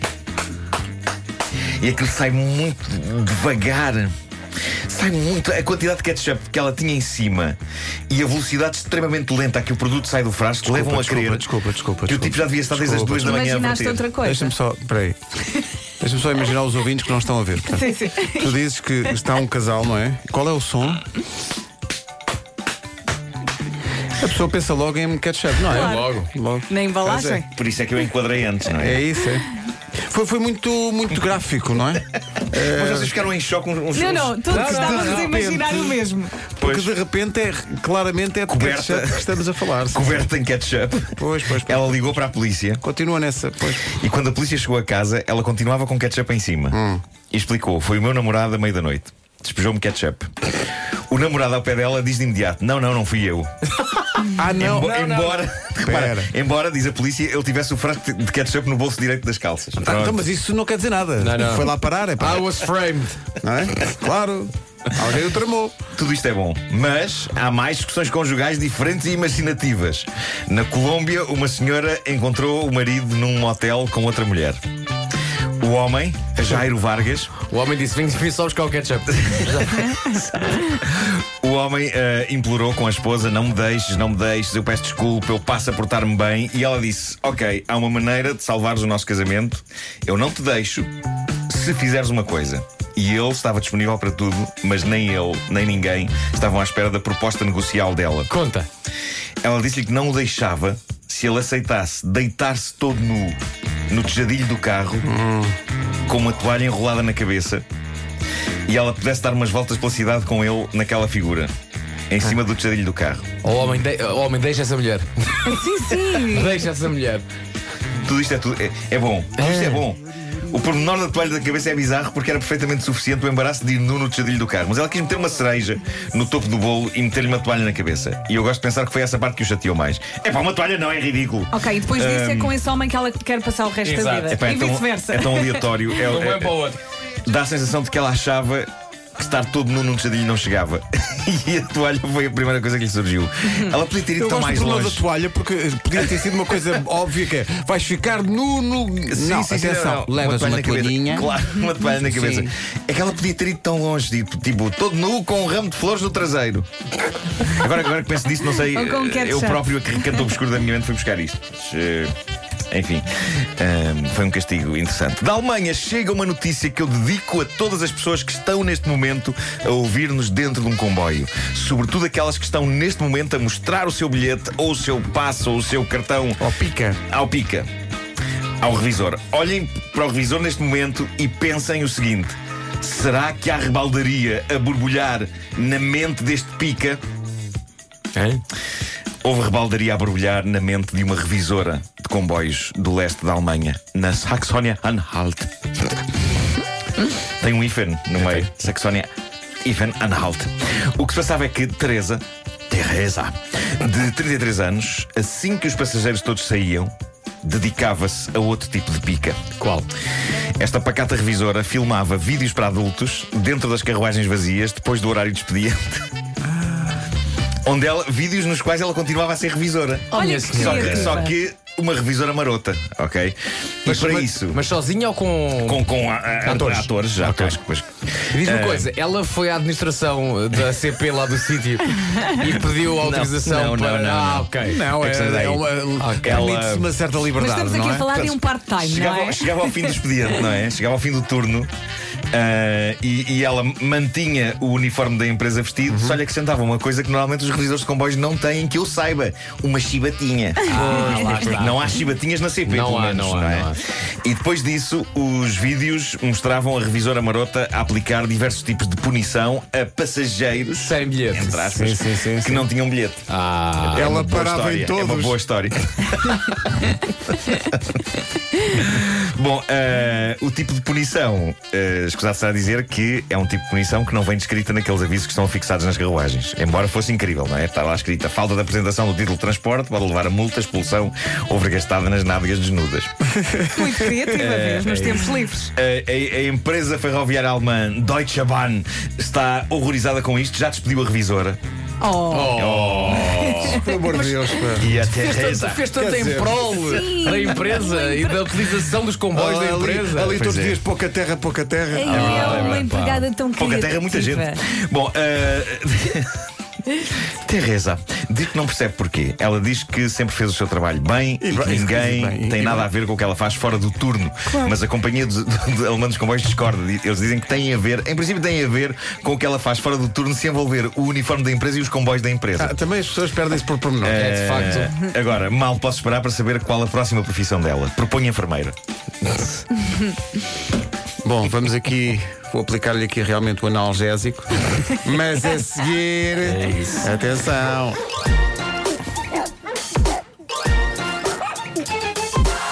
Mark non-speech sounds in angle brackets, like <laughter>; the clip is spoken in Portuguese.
E aquilo sai muito devagar. Sai muito. A quantidade de ketchup que ela tinha em cima e a velocidade extremamente lenta a que o produto sai do frasco levam a desculpa, desculpa, crer desculpa, que o desculpa. tipo já devia estar desde as Desculpa, duas da manhã a Imaginaste verter. outra coisa. <laughs> Deixa-me só, espera aí. Deixa-me só imaginar os ouvintes que não estão a ver. Portanto, Sim, sim. Tu dizes que está um casal, não é? Qual é o som? A pessoa pensa logo em ketchup, não é? Claro. Logo. Logo. Na embalagem? Por isso é que eu enquadrei antes, não é? É isso, é. Foi, foi muito, muito gráfico, não é? Mas vocês ficaram em choque uns, uns, Não, uns- não, todos não, estávamos não. a imaginar o mesmo. Porque Pois, de repente é claramente é de Coberta. É ketchup que estamos a falar. sim. coberta em ketchup. <laughs> Pois, pois, pois. Ela ligou para a polícia Continua nessa. Pois. e quando a polícia chegou a casa, ela continuava com ketchup em cima. Hum. E explicou: foi o meu namorado à meia da noite. Despejou-me ketchup. O namorado ao pé dela diz de imediato: Não, não, não fui eu. Ah, não. Embo- embora, <laughs> repara, Espera. embora, diz a polícia, ele tivesse o frasco de ketchup no bolso direito das calças. Ah, Pronto. então, mas isso não quer dizer nada. Não, não. Foi lá parar, é pá. Ah, I was framed. Não é? Claro. Alguém o tramou. Tudo isto é bom, mas há mais discussões conjugais diferentes e imaginativas. Na Colômbia, uma senhora encontrou o marido num motel com outra mulher. O homem, Jairo Vargas, O homem disse: Vim, vim só buscar o ketchup. <laughs> o homem eh, implorou com a esposa: Não me deixes, não me deixes, eu peço desculpa, eu passo a portar-me bem. E ela disse: Ok, há uma maneira de salvares o nosso casamento, eu não te deixo se fizeres uma coisa. E ele estava disponível para tudo, mas nem ele, nem ninguém estavam à espera da proposta negocial dela. Conta. Ela disse-lhe que não o deixava se ele aceitasse deitar-se todo nu no tejadilho do carro, com uma toalha enrolada na cabeça, e ela pudesse dar umas voltas pela cidade com ele naquela figura, em cima do tejadilho do carro. O homem, de- o homem deixa essa mulher. <laughs> Sim, sim. Deixa essa mulher. Tudo isto é, tudo, é, é bom. Tudo isto é É. bom. O pormenor da toalha da cabeça é bizarro porque era perfeitamente suficiente o embaraço de ir nu no tejadilho do carro. Mas ela quis meter uma cereja no topo do bolo e meter-lhe uma toalha na cabeça. E eu gosto de pensar que foi essa parte que o chateou mais. É pá, uma toalha não, é ridículo. Ok, e depois disso é com esse homem que ela quer passar o resto Exato. da vida. Epá, e é, tão, vice-versa. é tão aleatório. É- De um é- é para o outro. dá a sensação de que ela achava que estar todo nu num tejadilho não chegava. <laughs> e a toalha foi a primeira coisa que lhe surgiu. Ela podia ter ido Eu tão gosto Então mais do problema da longe. toalha porque eh, podia ter sido uma coisa óbvia que é vais ficar nu no. não, atenção, não, não. levas uma, toalha na toalhinha. cabeça. Claro, uma toalha na cabeça. Sim. É que ela podia ter ido tão longe, tipo, tipo, todo nu com um ramo de flores no traseiro. Agora, agora que penso nisso, não sei. Ou com eh, eu ketchup. próprio, aquele canto obscuro da minha mente, fui buscar isto. Mas, eh, Enfim, ahm, foi um castigo interessante. Da Alemanha chega uma notícia que eu dedico a todas as pessoas que estão neste momento a ouvir-nos dentro de um comboio. Sobretudo aquelas que estão neste momento a mostrar o seu bilhete, ou o seu passo, ou o seu cartão Ó, pica. ao pica, ao revisor. Olhem para o revisor neste momento e pensem o seguinte: será que há rebaldaria a borbulhar na mente deste pica? Hein? Houve rebaldaria a borbulhar na mente de uma revisora de comboios do leste da Alemanha, na Saxónia-Anhalt. Tem um hífen no meio. Saxónia hífen Anhalt. O que se passava é que Teresa, Teresa, de 33 anos, assim que os passageiros todos saíam, dedicava-se a outro tipo de pica. Qual? Esta pacata revisora filmava vídeos para adultos dentro das carruagens vazias depois do horário de expediente. Ah. Onde ela, vídeos nos quais ela continuava a ser revisora. Olha Minha que Só senhora. que, criativa. só que uma revisora marota, ok? E para isso, Mas sozinha ou com. com, com a- a- Atores. atores, já, atores. pois. Diz-me uma coisa, ela foi à administração eh, da CP lá do sítio e pediu autorização não, não, para. não, ah, não. ok. Não, é, É que sai daí. é uma, Ok. permite-se Ela- uma certa Mas liberdade. estamos aqui não a é? falar de um part-time, não Chegava, é? chegava ao fim do expediente, não é? Chegava ao fim do turno ah, e, e ela mantinha o uniforme da empresa vestido, Uhum. só lhe acrescentava uma coisa que normalmente os revisores de comboios não têm, que eu saiba: uma chibatinha. Ah, lá está. Não há chibatinhas na CP, Não pelo há, menos, não há, é? não há. E depois disso, os vídeos mostravam a revisora marota a aplicar diversos tipos de punição a passageiros Sem bilhete. entre aspas, Sim, sim, sim, que sim. não tinham bilhete. Ah, É Ela uma boa parava em história, É uma todos. <laughs> boa história. Bom, eh, o tipo de punição, eh, escusado será dizer que é um tipo de punição que não vem descrita naqueles avisos que estão fixados nas carruagens. Embora fosse incrível, não é? Está lá escrita: falta da apresentação do título de transporte pode levar a multa, expulsão ou vergastada nas nádegas desnudas. Eh, Muito criativa É, mesmo, nos tempos livres. A, a- a empresa ferroviária alemã Deutsche Bahn está horrorizada com isto, já despediu a revisora. Oh, Pelo amor de Deus, pá. E a Fez Teresa. tanto, fez tanto Quer em dizer- prol da empresa e da utilização dos comboios da ali, empresa. ali todos é. os dias pouca terra, pouca terra. Ei, é, uma empregada tão criativa. Pouca terra, é muita gente. Bom, eh, <laughs> Teresa diz que não percebe porquê. Ela diz que sempre fez o seu trabalho bem e, bem, que ninguém e bem, tem e nada bem. a ver com o que ela faz fora do turno. Mas a companhia dos, de alemã dos comboios discorda. Eles dizem que tem a ver, em princípio, tem a ver com o que ela faz fora do turno se envolver o uniforme da empresa e os comboios da empresa. Ah, também as pessoas perdem-se por pormenor. É de facto. Eh, agora, mal posso esperar para saber qual a próxima profissão dela. Proponho enfermeira. Bom, vamos aqui. Vou aplicar-lhe aqui realmente o analgésico. Mas a seguir. Atenção!